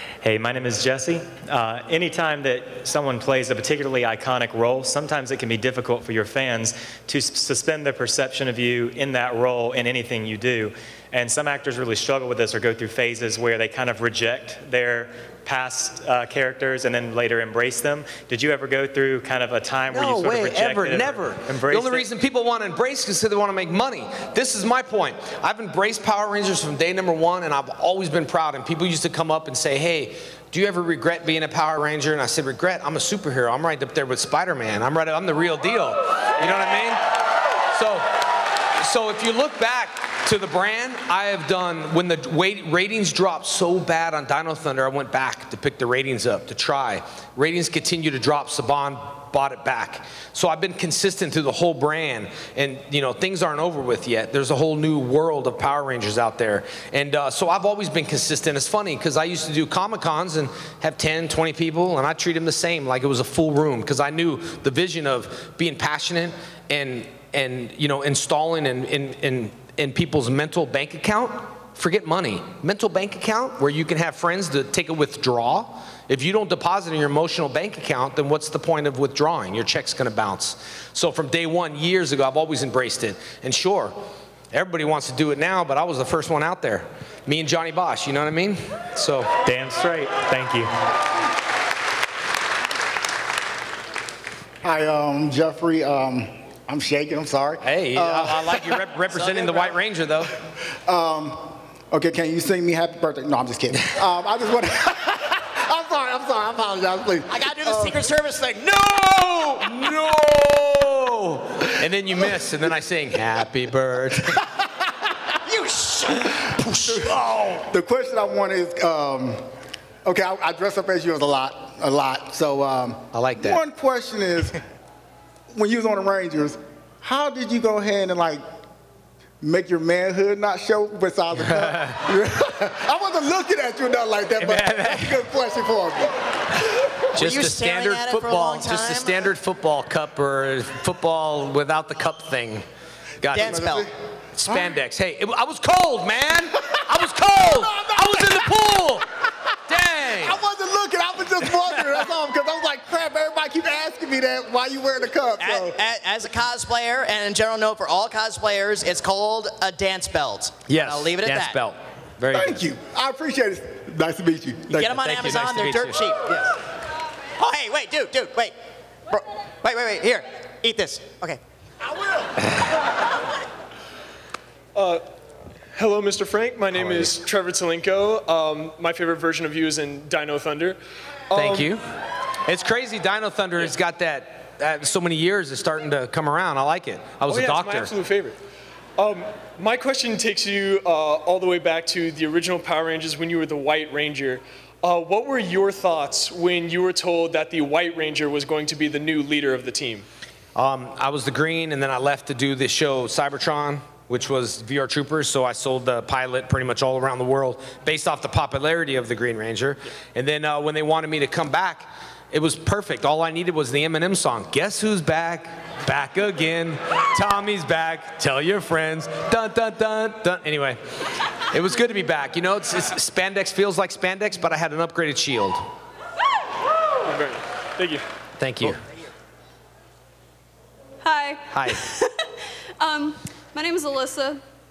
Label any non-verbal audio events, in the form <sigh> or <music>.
Hey, my name is Jesse. Uh, anytime that someone plays a particularly iconic role, sometimes it can be difficult for your fans to s- suspend their perception of you in that role in anything you do. And some actors really struggle with this or go through phases where they kind of reject their past uh, characters and then later embrace them. Did you ever go through kind of a time where you No sort of way, rejected ever, never. The only it? reason people want to embrace is because they want to make money. This is my point. I've embraced Power Rangers from day number one, and I've always been proud. And people used to come up and say, "Hey, do you ever regret being a Power Ranger?" And I said, "Regret? I'm a superhero. I'm right up there with Spider-Man. I'm right. I'm the real deal. You know what I mean?" So, so if you look back to the brand, I have done when the wait, ratings dropped so bad on Dino Thunder, I went back to pick the ratings up to try. Ratings continue to drop. Saban bought it back. So I've been consistent through the whole brand, and you know things aren't over with yet. There's a whole new world of Power Rangers out there, and uh, so I've always been consistent. It's funny because I used to do Comic Cons and have 10, 20 people, and I treat them the same, like it was a full room, because I knew the vision of being passionate and and you know installing and in in, in people's mental bank account. Forget money. Mental bank account where you can have friends to take a withdrawal. If you don't deposit in your emotional bank account, then what's the point of withdrawing? Your check's gonna bounce. So from day one, years ago, I've always embraced it. And sure, everybody wants to do it now, but I was the first one out there. Me and Johnny Bosch, you know what I mean? So Damn straight. Thank you. Hi, um, Jeffrey. Um, I'm shaking. I'm sorry. hey, Uh, I, I like you rep- representing the White Ranger though. <laughs> okay, can you sing me happy birthday? No, I'm just kidding. <laughs> um, I just want to. <laughs> I'm sorry. I'm sorry. I apologize, please. I got to do the Secret Service thing. No, no. And then you miss, and then I sing Happy Birthday. You sh- The question I want is, um, okay, I, I dress up as you as a lot, a lot. So um, I like that. One question is, when you was on the Rangers, how did you go ahead and like make your manhood not show besides the cup? <laughs> <laughs> I wasn't looking at you or nothing like that, but that's a good question for me. Just you a staring standard at it for a football, just a standard football cup or football without the cup thing. Got it. Dance belt. Spandex. Hey, it, I was cold, man. I was cold. <laughs> I was in the pool. Dang. I wasn't looking. I was just wondering. That's all. Because I asking me that. Why you wearing the cup? So. As, as a cosplayer, and in general note for all cosplayers, it's called a dance belt. Yes. I'll leave it at dance that. belt. Very Thank good. you. I appreciate it. Nice to meet you. Thank Get them on Thank. Amazon. Nice They're dirt you. cheap. Yes. Oh, hey, wait, dude, dude, wait. Bro, wait, wait, wait. Here, eat this. Okay. I will. <laughs> uh, hello, Mr. Frank. My name is Trevor Tselenko. Um, my favorite version of you is in Dino Thunder. Thank Um, you. It's crazy. Dino Thunder has got that. Uh, so many years is starting to come around. I like it. I was oh, a yeah, doctor. It's my absolute favorite. Um, my question takes you uh, all the way back to the original Power Rangers when you were the White Ranger. Uh, what were your thoughts when you were told that the White Ranger was going to be the new leader of the team? Um, I was the green, and then I left to do this show, Cybertron, which was VR Troopers. So I sold the pilot pretty much all around the world based off the popularity of the Green Ranger. And then uh, when they wanted me to come back, It was perfect. All I needed was the Eminem song. Guess who's back? Back again. Tommy's back. Tell your friends. Dun dun dun dun. Anyway, it was good to be back. You know, it's, it's spandex feels like spandex, but I had an upgraded shield. Thank you. Thank you. Hi, Hi. <laughs> um, my name is Alyssa.